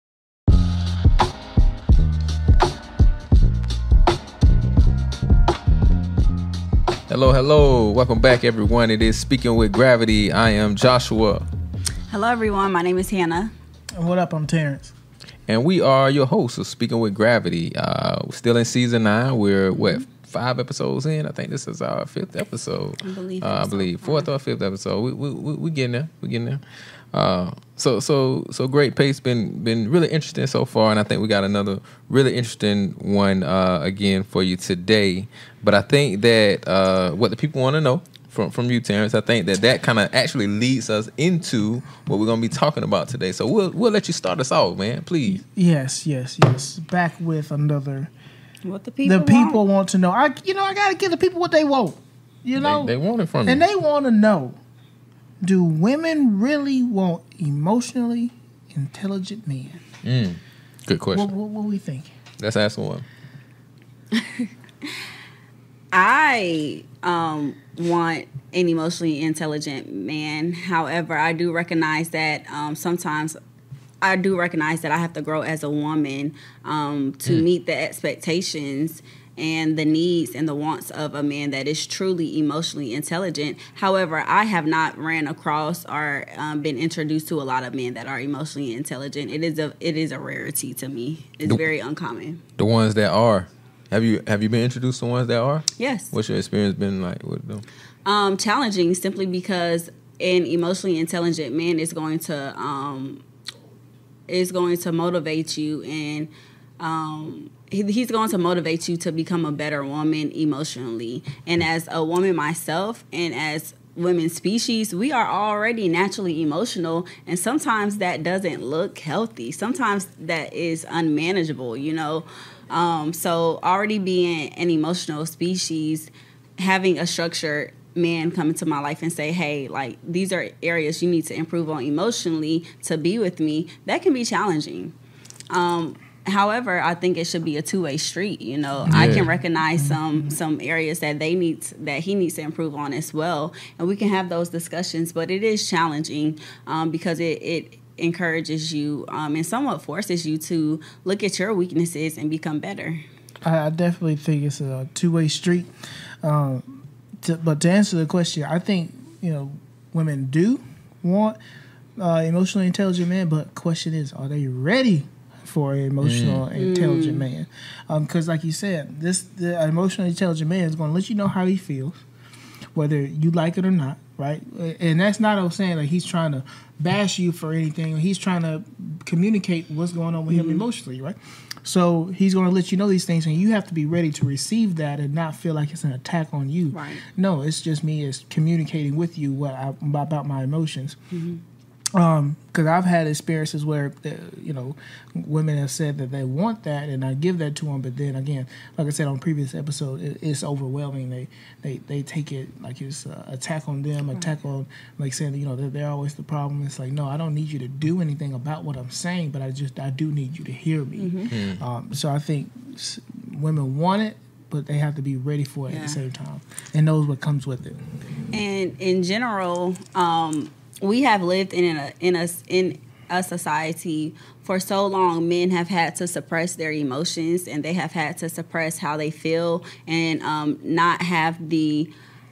Hello, hello. Welcome back, everyone. It is Speaking with Gravity. I am Joshua, Hello, everyone. My name is Hannah. And what up? I'm Terrence. and we are your hosts of Speaking with Gravity. Uh, we're still in season nine. We're, what, five episodes in? I think this is our fifth episode. I believe Uh, I believe. Fourth or fifth episode. We, we, we, we getting there. We getting there. Uh, so so so great pace been been really interesting so far and I think we got another really interesting one uh, again for you today but I think that uh, what the people want to know from from you Terrence I think that that kind of actually leads us into what we're gonna be talking about today so we'll we'll let you start us off man please Yes, yes, yes. Back with another. What the people the people want. want. to know. I, you know, I gotta give the people what they want. You know, they, they want it from me. and you they want to know: Do women really want emotionally intelligent men? mm, good question What, what, what we think? let's ask one I um, want an emotionally intelligent man. However, I do recognize that um, sometimes I do recognize that I have to grow as a woman um, to meet the expectations and the needs and the wants of a man that is truly emotionally intelligent. However, I have not ran across or um, been introduced to a lot of men that are emotionally intelligent. It is a it is a rarity to me. It's Nope. very uncommon. the ones that are have you have you been introduced to ones that are Yes. what's your experience been like with them um, challenging simply because an emotionally intelligent man is going to um, is going to motivate you and um, he's going to motivate you to become a better woman emotionally. And as a woman myself and as women species we are already naturally emotional. And sometimes that doesn't look healthy. Sometimes that is unmanageable you know? Um, so already being an emotional species having a structured man come into my life and say, hey, like these are areas you need to improve on emotionally to be with me, that can be challenging. Um, however, I think it should be a two way street. You know, I can recognize some some areas that they need that he needs to improve on as well, and we can have those discussions. But it is challenging um, because it it encourages you um, and somewhat forces you to look at your weaknesses and become better. I, I definitely think it's a two way street. Um, to, but to answer the question, I think you know women do want uh, emotionally intelligent men, but question is, are they ready for an emotional mm. intelligent mm. man? Um, because, like you said, this the emotionally intelligent man is going to let you know how he feels, whether you like it or not, right? And that's not I'm saying like he's trying to bash you for anything. He's trying to communicate what's going on with him mm-hmm. emotionally, right? So he's going to let you know these things, and you have to be ready to receive that and not feel like it's an attack on you. Right. No, it's just me as communicating with you what I, about my emotions. Mm-hmm. Um, because I've had experiences where uh, you know women have said that they want that, and I give that to them. But then again, like I said on previous episode, it, it's overwhelming. They they they take it like it's an attack on them, attack on like saying you know they're, they're always the problem. It's like no, I don't need you to do anything about what I'm saying, but I just I do need you to hear me. Mm-hmm. Um, so I think women want it, but they have to be ready for it at the same time and knows what comes with it. And in general, um, we have lived in a in a in a society for so long. Men have had to suppress their emotions, and they have had to suppress how they feel, and um, not have the